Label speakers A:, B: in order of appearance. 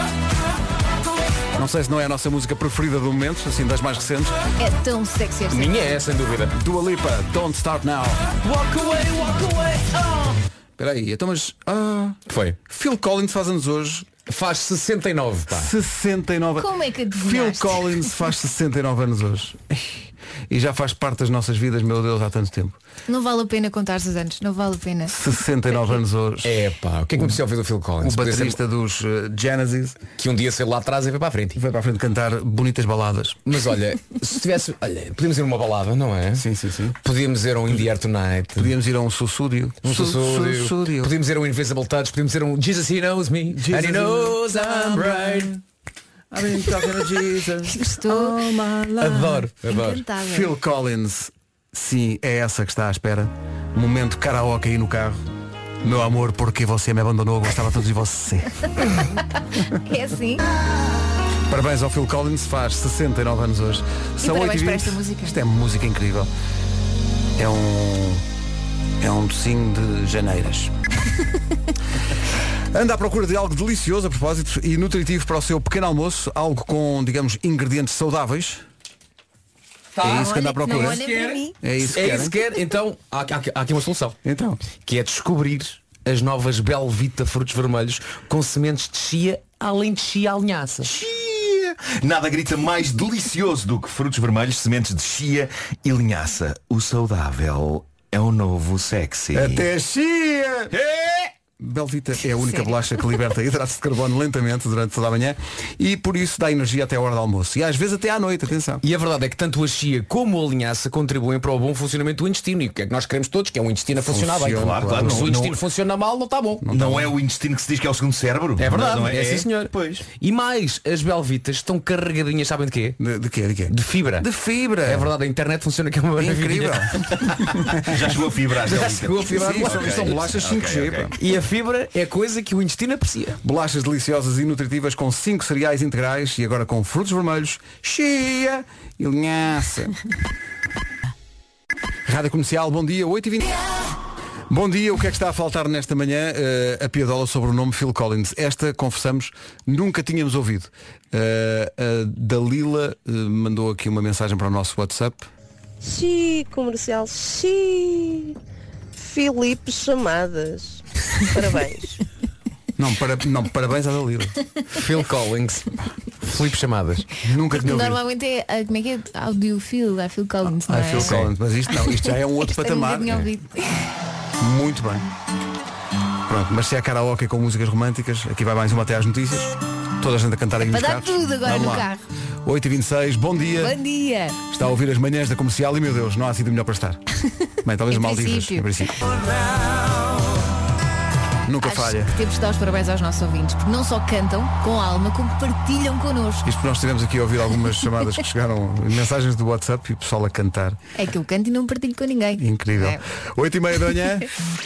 A: Não sei se não é a nossa música preferida do momento, assim das mais recentes.
B: É tão sexy esta.
A: é, sem dúvida. Dua Lipa, Don't Start Now.
C: Walk away, walk away.
A: Espera aí, então mas... Ah,
D: Foi.
A: Phil Collins faz anos hoje.
D: Faz 69, pá.
A: 69.
B: Como é que
A: Phil
B: adivinhaste?
A: Collins faz 69 anos hoje. E já faz parte das nossas vidas, meu Deus, há tanto tempo.
B: Não vale a pena contar os anos, não vale a pena.
A: 69 anos hoje.
D: É pá, o que é que me ouvir do Phil Collins?
A: O
D: Podia ser-
A: Um baterista dos eh, Genesis.
D: Que um dia saiu lá atrás e veio para a frente.
A: Vai para a frente cantar bonitas baladas.
D: Mas olha, se tivesse. Olha, podíamos ir a uma balada, não é?
A: Sim, sim, sim.
D: Podíamos ir a um In the Air Tonight.
A: Podíamos ir a um sussúdio.
D: Um
A: Su-
D: Sussúdio.
A: sussúdio.
D: Podíamos ir a um Invisible Touch. Podíamos ir a um Jesus He Knows Me. and He Knows I'm Right.
A: I've been talking to Jesus. Oh,
B: Estou
A: é
D: Adoro, adoro.
B: Encantada.
A: Phil Collins, sim, é essa que está à espera. Momento karaoke aí no carro. Meu amor, porque você me abandonou, eu gostava tanto de você.
B: É assim.
A: Parabéns ao Phil Collins, faz 69 anos hoje.
B: parabéns
A: 8h20.
B: para esta música.
A: Isto é música incrível. É um. É um docinho de janeiras. Anda à procura de algo delicioso a propósito e nutritivo para o seu pequeno almoço, algo com, digamos, ingredientes saudáveis.
D: Tá.
A: é isso que anda à procura. É isso que
D: é
A: querem.
D: isso que quer. Então, há, há- há aqui uma solução.
A: Então.
D: Que é descobrir as novas Belvita frutos vermelhos com sementes de chia, além de chia à linhaça.
E: Nada grita mais delicioso do que frutos vermelhos, sementes de chia e linhaça. O saudável é o novo sexy.
A: Até chia! Belvita é a única bolacha que liberta hidratos de carbono lentamente durante toda a manhã e por isso dá energia até a hora do almoço. E às vezes até à noite, atenção.
D: E a verdade é que tanto a chia como a linhaça contribuem para o bom funcionamento do intestino. E o que é que nós queremos todos? Que é um intestino a funcionar bem.
E: Funciona, claro, claro.
D: Se o
E: Não-
D: intestino
E: não-
D: funciona mal, não está bom.
E: Não, é o intestino que se diz que é o segundo cérebro?
D: É verdade,
E: Não
D: é, sim senhor. Pois. E mais, as belvitas estão carregadinhas, sabem de quê?
A: De, quê? De quê?
D: De fibra.
A: De fibra.
D: É verdade, a internet funciona que é uma
A: É
D: maravilha.
A: incrível.
E: Já chegou a fibra.
D: Já chegou a fibra.
A: Sim, são, são bolachas 5G. pá.
D: E a fibra é coisa que o intestino aprecia.
A: Bolachas deliciosas e nutritivas com 5 cereais integrais e agora com frutos vermelhos, chia e linhaça. Rádio Comercial, bom dia, 8h20. Bom dia, o que é que está a faltar nesta manhã? Eh, a piadola sobre o nome Phil Collins. Esta, confessamos, nunca tínhamos ouvido. Eh, a Dalila eh, mandou aqui uma mensagem para o nosso WhatsApp.
F: Xi, comercial, xi. Filipe Chamadas. Parabéns.
A: Não, para, não parabéns à Dalila.
D: Phil Collins. Felipe Chamadas.
A: Nunca tinha ouvido.
B: Normalmente é, ah, como é que é? Audiofil, I feel Collins, não
A: Ai,
B: é?
A: Phil Collins, mas isto não, isto já é um outro
B: Esta eu
A: patamar.
B: nunca tinha ouvido.
A: Muito bem. Pronto, mas se é karaoke com músicas românticas, aqui vai mais uma até às notícias. Toda a gente a cantar aqui
B: É Para
A: nos
B: dar
A: carros.
B: tudo agora
A: Vamos
B: no
A: lá.
B: carro.
A: 8h26, bom dia.
B: Bom dia.
A: Está a ouvir as manhãs da comercial e meu Deus, não há sido melhor para estar. Bem, talvez
B: Em
A: Maldivas,
B: princípio.
A: em princípio. Nunca
B: Acho
A: falha.
B: que temos de dar os parabéns aos nossos ouvintes, porque não só cantam com alma, como partilham connosco.
A: Isto porque nós tivemos aqui a ouvir algumas chamadas que chegaram, mensagens do WhatsApp e o pessoal a cantar.
B: É que eu canto e não partilho com ninguém.
A: Incrível.
B: É.
A: Oito e meia da manhã.